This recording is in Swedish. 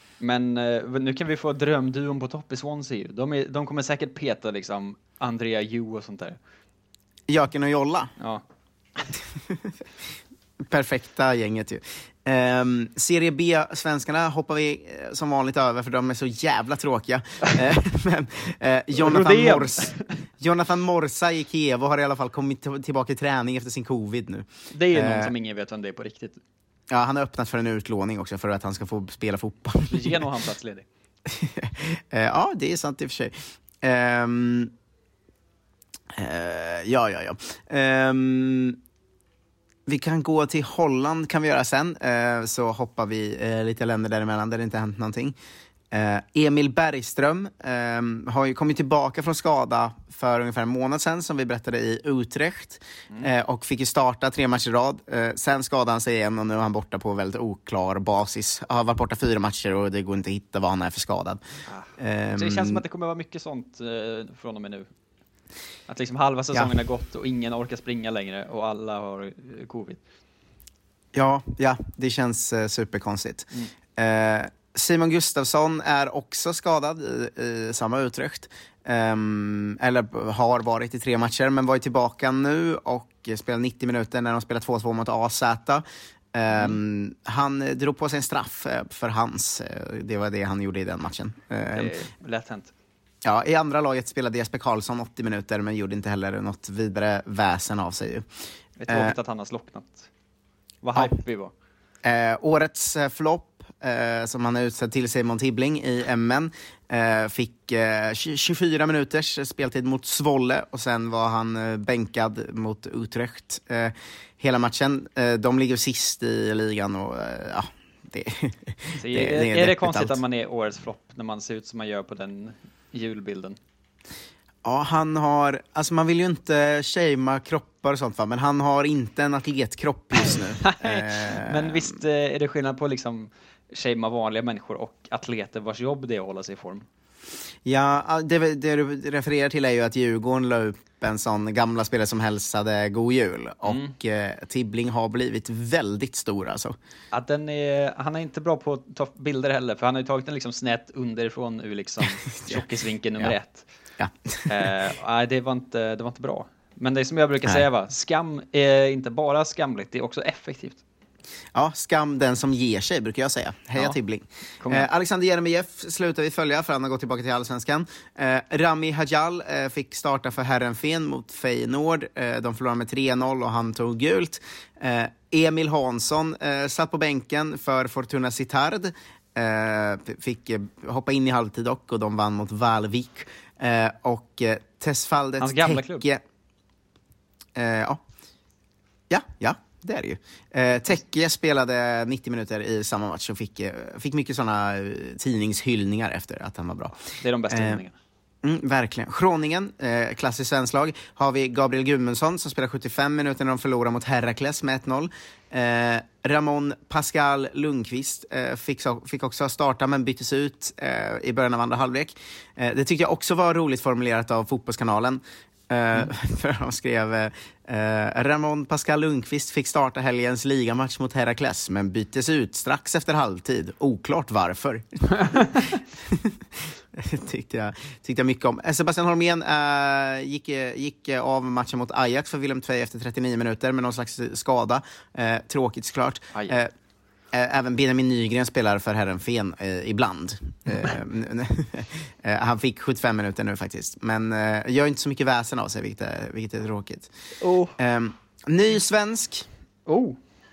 Men eh, nu kan vi få drömduon på topp i Swansea de, är, de kommer säkert peta liksom Andrea Ju och sånt där. Jöken och Jolla. Ja. Perfekta gänget ju. Um, Serie B, svenskarna hoppar vi eh, som vanligt över för de är så jävla tråkiga. Eh, Men eh, Jonathan. Mors, Jonathan Morsa i Kiev har i alla fall kommit tillbaka i träning efter sin covid nu. Det är någon som ingen vet vem det är på riktigt. Ja, han har öppnat för en utlåning också för att han ska få spela fotboll. Ge nog han platsledig. Eh, ja, det är sant i och för sig. Eh, ja, ja, ja. Ehm, vi kan gå till Holland kan vi göra sen, eh, så hoppar vi eh, lite länder däremellan där det inte hänt någonting. Eh, Emil Bergström ehm, har ju kommit tillbaka från skada för ungefär en månad sedan, som vi berättade i Utrecht, eh, och fick ju starta tre matcher i rad. Sen skadade han sig igen och nu är han borta på väldigt oklar basis. Har varit borta fyra matcher och det går inte att hitta vad han är för skadad. Ehm, Så det känns som att det kommer vara mycket sånt från och med nu. Att liksom halva säsongen har gått och ingen orkar springa längre och alla har eh, covid. Ja, ja, det känns eh, superkonstigt. Eh, Simon Gustafsson är också skadad i, i samma Utrecht. Ehm, eller har varit i tre matcher, men var tillbaka nu och spelade 90 minuter när de spelade 2-2 mot AZ. Ehm, Han eh, drog på sig en straff eh, för hans. eh, Det var det han gjorde i den matchen. Det Ehm, är lätt hänt. Ja, I andra laget spelade Jesper Karlsson 80 minuter, men gjorde inte heller något vidare väsen av sig. ju. Det är tråkigt Eh, att han har slocknat. Vad ja. hype vi var. Eh, årets eh, flopp, eh, som han är utsedd till Simon Tibbling i MN, eh, fick eh, tj- 24 minuters speltid mot Svolle och sen var han eh, bänkad mot Utrecht hela matchen. De ligger sist i ligan och ja, det, Så det- är, det är, det konstigt allt. att man är årets flopp när man ser ut som man gör på den julbilden? Ja, han har, alltså man vill ju inte shamea kroppar och sånt va, men han har inte en atletkropp just nu. Eh, Men visst eh, är det skillnad på liksom shamea vanliga människor och atleter vars jobb det är att hålla sig i form? Ja, det, det du refererar till är ju att Djurgården la upp en sån gamla spelare som hälsade God Jul. Och eh, Tibbling har blivit väldigt stor alltså. Att den är, han är inte bra på att ta bilder heller, för han har ju tagit den liksom snett underifrån ur liksom tjockisvinkel nummer Ja. ett. Ja. Eh, nej, det var, inte, det var inte bra. Men det är som jag brukar Nej. säga, va? skam är inte bara skamligt, det är också effektivt. Ja, skam den som ger sig, brukar jag säga. Heja Ja. Tibbling. Eh, Alexander Jeremejeff slutar vi följa, för han har gått tillbaka till Allsvenskan. Eh, Rami Hajal eh, fick starta för Herrenfen mot Feyenoord. Eh, de förlorade med 3-0 och han tog gult. Eh, Emil Hansson eh, satt på bänken för Fortuna Sittard. Fick hoppa in i halvtid dock, och de vann mot Valvik. Och eh, Tesfaldet Hans gamla klubb. Ja. ja, ja, det är det ju. Eh, Tekke spelade 90 minuter i samma match och fick, eh, fick mycket såna eh, tidningshyllningar efter att han var bra. Det är de bästa Eh, hyllningarna. Mm, verkligen. Schroningen, eh, klassiskt svenskt lag, har vi Gabriel Gudmundsson som spelar 75 minuter när de förlorar mot Heracles med 1-0. Eh, Ramon Pascal Lundqvist eh, fick, fick också starta men byttes ut eh, i början av andra halvlek. Eh, det tyckte jag också var roligt formulerat av Fotbollskanalen. Eh, För de skrev eh, eh, Ramon Pascal Lundqvist fick starta helgens ligamatch mot Heracles men byttes ut strax efter halvtid. Oklart varför. tyckte, jag, tyckte jag mycket om. Eh, Sebastian Holmén eh, gick, eh, gick eh, av matchen mot Ajax för Willem Tvei efter 39 minuter med någon slags skada. Eh, tråkigt såklart. Aj. Eh, Även Benjamin Nygren spelar för Herrenfen eh, ibland. Eh, eh, han fick 75 minuter nu faktiskt. Men eh, gör inte så mycket väsen av sig, vilket är, vilket är tråkigt. Oh. Eh, ny svensk. Oh.